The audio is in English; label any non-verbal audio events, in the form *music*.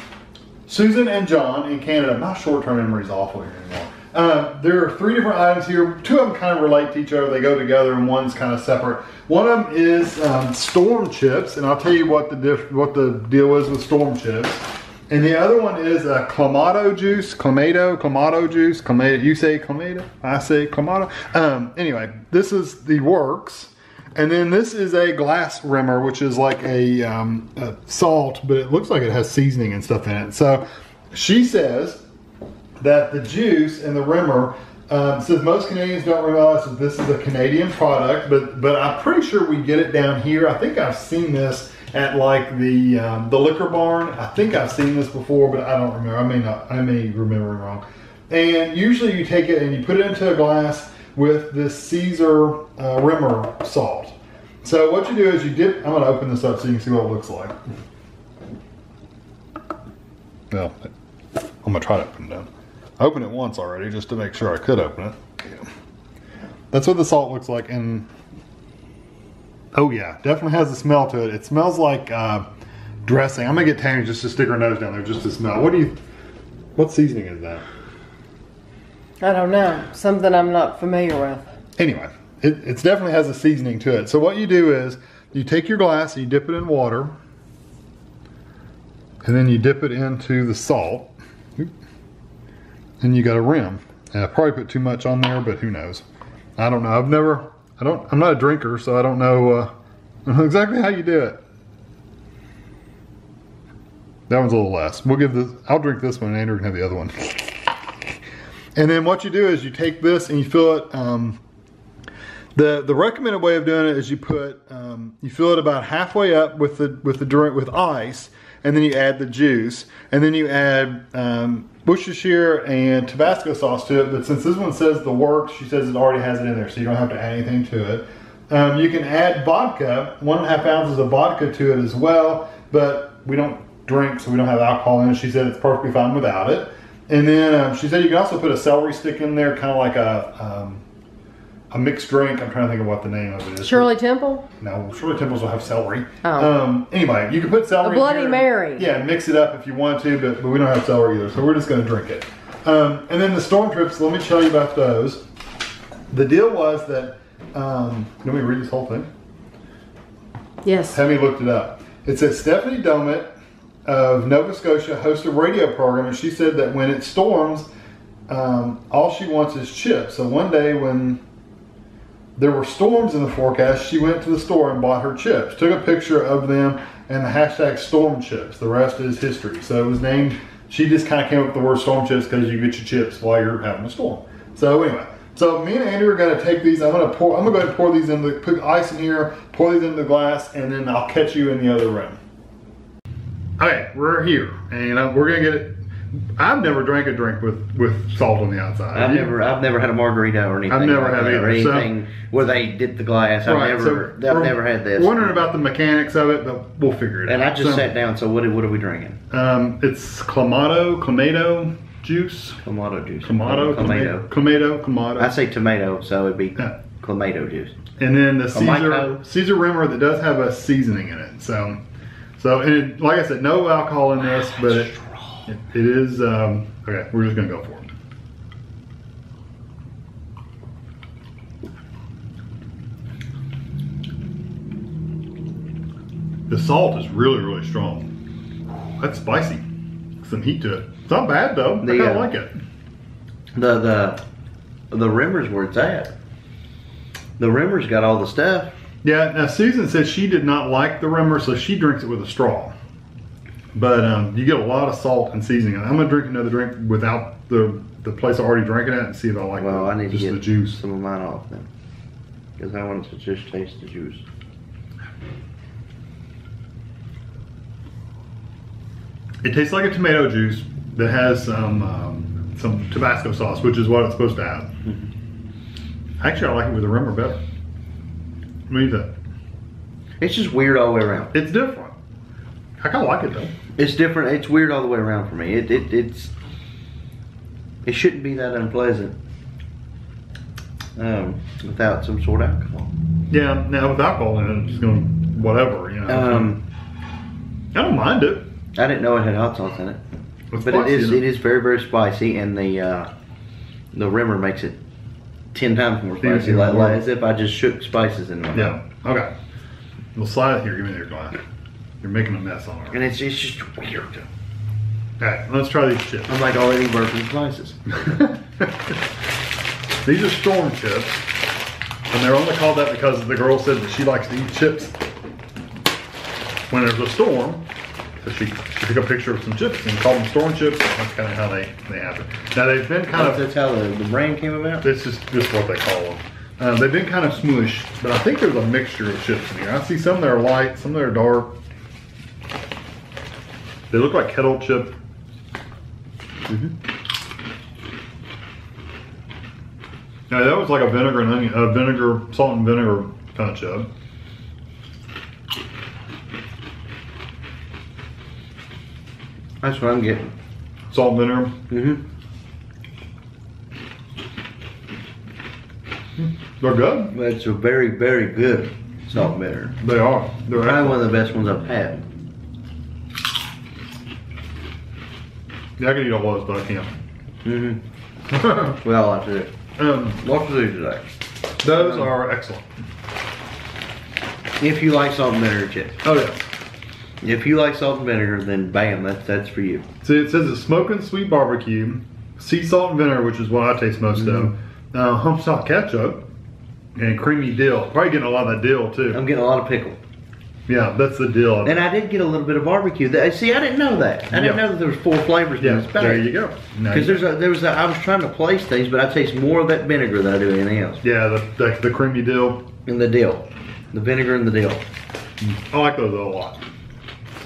Susan and John in Canada. My short-term memory is awful here anymore. Uh, there are three different items here. Two of them kind of relate to each other. They go together, and one's kind of separate. One of them is um, storm chips, and I'll tell you what the diff- what the deal is with storm chips. And the other one is a clamato juice, clamato, clamato juice, clamato. You say clamato, I say clamato. Um, anyway, this is the works. And then this is a glass rimmer, which is like a, um, a salt, but it looks like it has seasoning and stuff in it. So she says that the juice and the rimmer um, says most Canadians don't realize that this is a Canadian product, but but I'm pretty sure we get it down here. I think I've seen this at like the um, the liquor barn. I think I've seen this before, but I don't remember. I may not. I may remember wrong. And usually you take it and you put it into a glass with this Caesar uh, rimmer salt. So what you do is you dip. I'm to open this up so you can see what it looks like. Well, I'm to try to open it down. I opened it once already just to make sure I could open it. That's what the salt looks like. And oh yeah, definitely has a smell to it. It smells like uh, dressing. I'm gonna get Tami just to stick her nose down there just to smell. What do you? What seasoning is that? I don't know. Something I'm not familiar with. Anyway, it, it definitely has a seasoning to it. So what you do is you take your glass and you dip it in water, and then you dip it into the salt. And you got a rim. And I probably put too much on there, but who knows? I don't know. I've never. I don't. I'm not a drinker, so I don't know. Uh, I don't know exactly how you do it. That one's a little less. We'll give this. I'll drink this one, and Andrew can have the other one. *laughs* and then what you do is you take this and you fill it. Um, the the recommended way of doing it is you put um, you fill it about halfway up with the with the drink with ice, and then you add the juice, and then you add um, Worcestershire and Tabasco sauce to it. But since this one says the works, she says it already has it in there, so you don't have to add anything to it. Um, you can add vodka, one and a half ounces of vodka to it as well, but we don't drink, so we don't have alcohol in it. She said it's perfectly fine without it. And then um, she said you can also put a celery stick in there, kind of like a um, a mixed drink. I'm trying to think of what the name of it is. Shirley Temple? No, Shirley Temples will have celery. Oh. Um, anyway, you can put celery. A Bloody. Mary. Yeah, mix it up if you want to, but, but we don't have celery either, so we're just going to drink it. Um, and then the storm chips. Let me tell you about those. The deal was that. Um, let me read this whole thing. Yes. Tami looked it up. It says Stephanie Domet of Nova Scotia hosts a radio program, and she said that when it storms, um, all she wants is chips. So one day when there were storms in the forecast, she went to the store and bought her chips, took a picture of them, and the hashtag storm chips. The rest is history. So it was named, she just kind of came up with the word storm chips because you get your chips while you're having a storm. So anyway, so me and Andrew are going to take these. I'm going to pour, I'm going to go ahead and pour these in the, put ice in here, pour these into the glass, and then I'll catch you in the other room. Okay, we're here, and uh, we're going to get it. I've never drank a drink with, with salt on the outside. I've You- never, I've never had a margarita or anything. never like have that, or either, so- anything where they dip the glass. I've Right, never, so I've never had this. Wondering about the mechanics of it, but we'll figure it And out. And I just So, sat down. So what? What are we drinking? Um, it's clamato, clamato juice. Clamato juice. Clamato, Clamato. clamato, clamato. I say tomato, so it'd be Yeah. clamato juice. and then the Caesar. Caesar rimmer that does have a seasoning in it. So, so and it, like I said, no alcohol in this, but it, it, it is. Um, okay, we're just gonna go for it. The salt is really, really strong. That's spicy. Some heat to it. It's not bad though. I kind of uh, like it. The the the rimmer's where it's at. The rimmer's got all the stuff. Yeah, now Susan says she did not like the rimmer, so she drinks it with a straw. But um, you get a lot of salt and seasoning. I'm gonna drink another drink without the the place I already drank it at and see if I like it. Well, the, I need to just get the juice. some of mine off then, because I want to just taste the juice. It tastes like a tomato juice that has some um, some Tabasco sauce, which is what it's supposed to have. Actually, I like it with the rimmer better. You think? It's just weird all the way around. It's different. I kind of like it though. It's different. It's weird all the way around for me. It, it it's it shouldn't be that unpleasant um, without some sort of alcohol. Yeah. Now with alcohol in it, it's going to whatever. You know, Um, I don't mind it. I didn't know it had hot sauce in it, It's but it spicy, is isn't it is very very spicy, and the uh, the rimmer makes it ten times more spicy, like, like as if I just shook spices in my mouth. Yeah. Okay. We'll slide it here. Give me your glass. You're making a mess on And it's, it's just weird. Okay, let's try these chips. I'm like already burping spices. *laughs* These are storm chips, and they're only called that because the girl said that she likes to eat chips when there's a storm. So she took a picture of some chips and called them storm chips. That's kind of how they, they happen. Now they've been kind of That's how the, the brand came about. This is just what they call them. Uh, they've been kind of smush, but I think there's a mixture of chips in here. I see some that are light, some that are dark. They look like kettle chip. Now that was like a vinegar and onion, uh, vinegar, salt and vinegar kind of chip. That's what I'm getting. Salt and vinegar. Mm-hmm. They're good. It's a very very good salt and vinegar. They are. They're Probably one of the best ones I've had. Yeah, I can eat all those, but I can't. Mm-hmm. *laughs* Well, I do. um, What to do today? those are excellent. If you like salt and vinegar chips. Oh yeah. If you like salt and vinegar, then bam, that's that's for you. See, it says it's smoking sweet barbecue, sea salt and vinegar, which is what I taste most of, uh, homestyle ketchup, and creamy dill. Probably getting a lot of that dill too. I'm getting a lot of pickle, yeah, that's the dill. and I did get a little bit of barbecue. See, I didn't know that. I didn't Yeah. know that there was four flavors in yeah, this bag. there you go. Because there's a there was a, I was trying to place things, but I taste more of that vinegar than I do anything else. yeah, the, the, the creamy dill. And the dill, the vinegar and the dill. I like those a lot.